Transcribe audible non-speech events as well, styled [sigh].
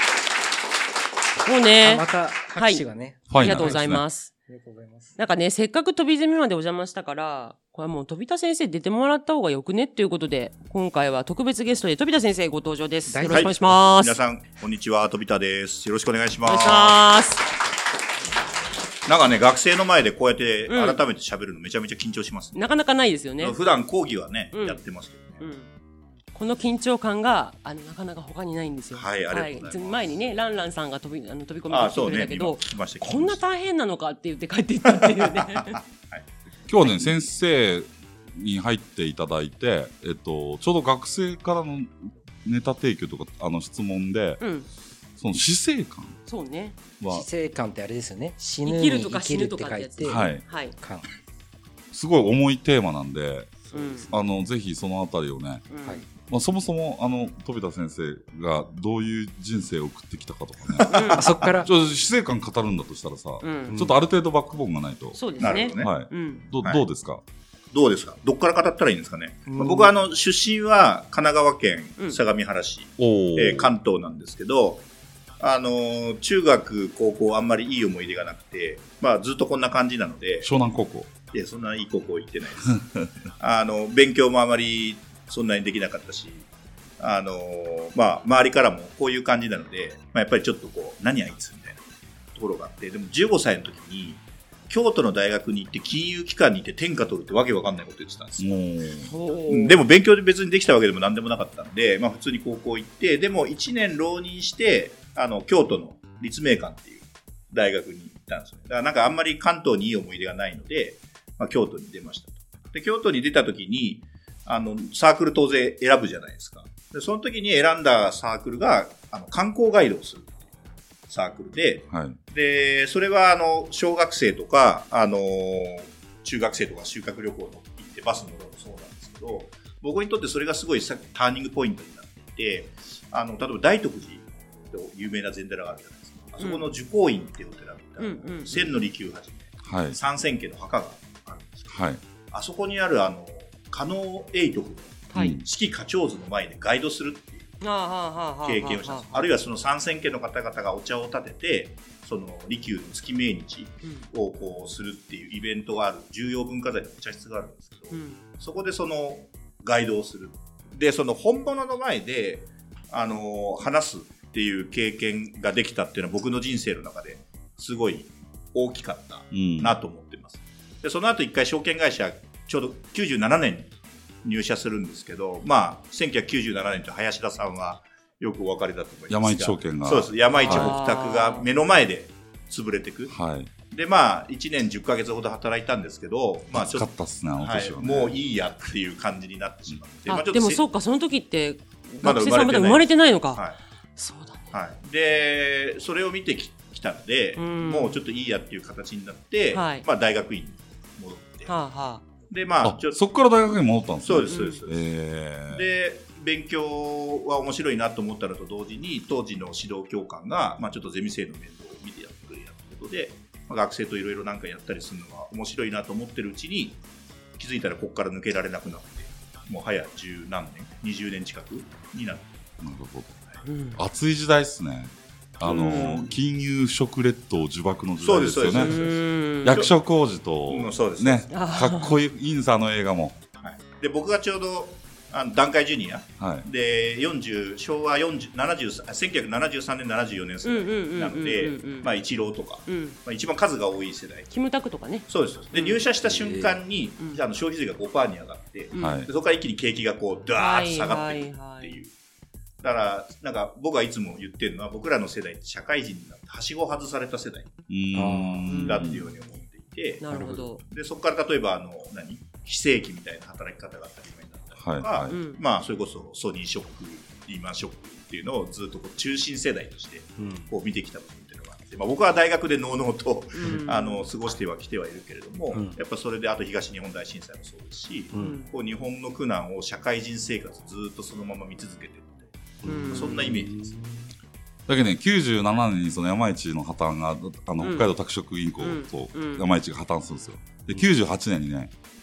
もうあね、また拍手がね、あありがとうございます。ありがとうございます。なんかね、せっかく飛びゼミまでお邪魔したから、これはもう飛田先生出てもらった方がよくねっていうことで、今回は特別ゲストで飛田先生ご登場です。よ大ろ丈しく夫お願いします。皆さん、こんにちは、飛田です。よろしくお願いしお願まいすし。ます。なんかね、学生の前でこうやってう改んめて喋るのめちゃめちゃ緊張しますね。なかなかないですよね。普段講義はね、うんやってますけうどね。んこの緊張感があのなかなか他にないんですよ。はいありがとうございます前にね、ランランさんが飛びあの飛び込みああ、に来そてうくれねた、け今ど、聞きました。こんな聞きま大変なのかって言って帰っていったっていうね。今日はね先生に入っていただいて、えっと、ちょうど学生からのネタ提供とかあの質問でうん、その死生観そうね。は死生観ってあれですよね。死ぬ生にきるとか生き死るっぬてとかっ書ていやつ。て、はいはい。観。すごい重いテーマなんでうんあのぜひそのあたりをね、うんはいまあ、そもそもあの飛田先生がどういう人生を送ってきたかと [laughs] かねあそっからち、ょ死生観語るんだとしたらさ、うんうんちょっとある程度バックボーンがないと、そうですなるねほど。ね。はいうん。どはいどうですか、どうですかどっから語ったらいいんですかね。うんまあ僕はあの、出身は神奈川うん県相模原市、おえーー関東なんですけど、あのー中学、高校あんまりいい思い出がなくて、まあずっとこんな感じなので、湘南高校いや、そんないい高校行ってないです。 [laughs] あの、勉強もあまりそんなにできなかったし、あの、まあ、周りからもこういう感じなので、まあ、やっぱりちょっとこう、何あいつみたいなところがあって、でも15歳の時に、京都の大学に行って金融機関に行って天下取るってわけわかんないこと言ってたんですよ。もううんでも勉強で別にできたわけでも何でもなかったんで、まあ普通に高校行って、でも1年浪人して、あの、京都の立命館っていう大学に行ったんですよね。だからなんかあんまり関東にいい思い出がないので、まあ京都に出ましたと。で、京都に出た時に、あの、サークル当然選ぶじゃないですか。で、その時に選んだサークルが、あの、観光ガイドをするっていうサークルで、はいで、それは、あの、小学生とか、あの、中学生とか修学旅行の行ってバスに乗るのもそうなんですけど、僕にとってそれがすごいさターニングポイントになっていて、あの、例えば大徳寺と有名な禅寺があるじゃないですか。あそこの受講院っていうお寺みたいな、うんうんうん千の利休はじめ、はい三千家の墓があるんですけど、はいあそこにある、あの、加納永徳のはいうん四季課長図の前でガイドするっていうああはあはあはあ経験をしたんです。あるいはその三千家の方々がお茶を立てて、その利休の月命日うんをこうするっていうイベントがある重要文化財のお茶室があるんですけど、うんそこでそのガイドをするでその本物の前で、あのー話すっていう経験ができたっていうのは僕の人生の中ですごい大きかったうんなと思ってますでその後一回証券会社ちょうど97年に入社するんですけどまあ1997年と林田さんはよくお分かりだと思いますが山一証券がそうです山一北宅が目の前で潰れていくはいでまあ1年10ヶ月ほど働いたんですけど、まあ、ち暑ょかっったっすね、あと、のはい年は、ねもういいやっていう感じになってしまって、まああ、ちょっでもせそうかその時ってま学だ生生さんまだまれてない生まれてないのか、はそうだねいはい、でそれを見てききたので、うんもうちょっといいやっていう形になって、はいまあ、大学院に戻って、はあはでまああちょっとそこから大学に戻ったんですねそうですそうです、えー、で勉強は面白いなと思ったのと同時に当時の指導教官が、まあ、ちょっとゼミ生の面倒を見てやってくれやってことで、まあ、学生といろいろなんかやったりするのは面白いなと思ってるうちに気づいたらここから抜けられなくなってもう早十何年20年近くになってなるほあ、うんど暑い時代ですねあのーうん金融食劣等呪縛の時代ですそようねですそうでうん役所工事と、うんそうですねあーかっこいいインサの映画もはい、で僕がちょうどあの段階ジュニアはいで40昭和40 70 1973年74年世うんうんうんうんうん代なのでまあ一郎とか、うんまあ、一番数が多い世代キムタクとかねそうですで入社した瞬間に、うんじゃああの消費税が5%に上がって、うんはいでそこから一気に景気がこうダーッと下がっていくっていう、はいはいはいだからなんか僕はいつも言ってるのは僕らの世代って社会人になってはしごを外された世代うーんだっていうふうに思っていて、なるほどでそこから例えばあの何非正規みたいな働き方が当たり前になったりとか、はいはいうんまあ、それこそソニーショックリーマンショックっていうのをずっとこう中心世代としてうんこう見てきた部分っていうのがあって、まあ、僕は大学でのうのうとうんあの過ごしてはきてはいるけれども、うんやっぱそれであと東日本大震災もそうですし、ううんんこう日本の苦難を社会人生活ずっとそのまま見続けてるんで、うんそんなイメージです。だけどね、97年にその山一の破綻が、あの、うん北海道拓殖銀行とうんうん山一が破綻するんですよ。で、98年にね、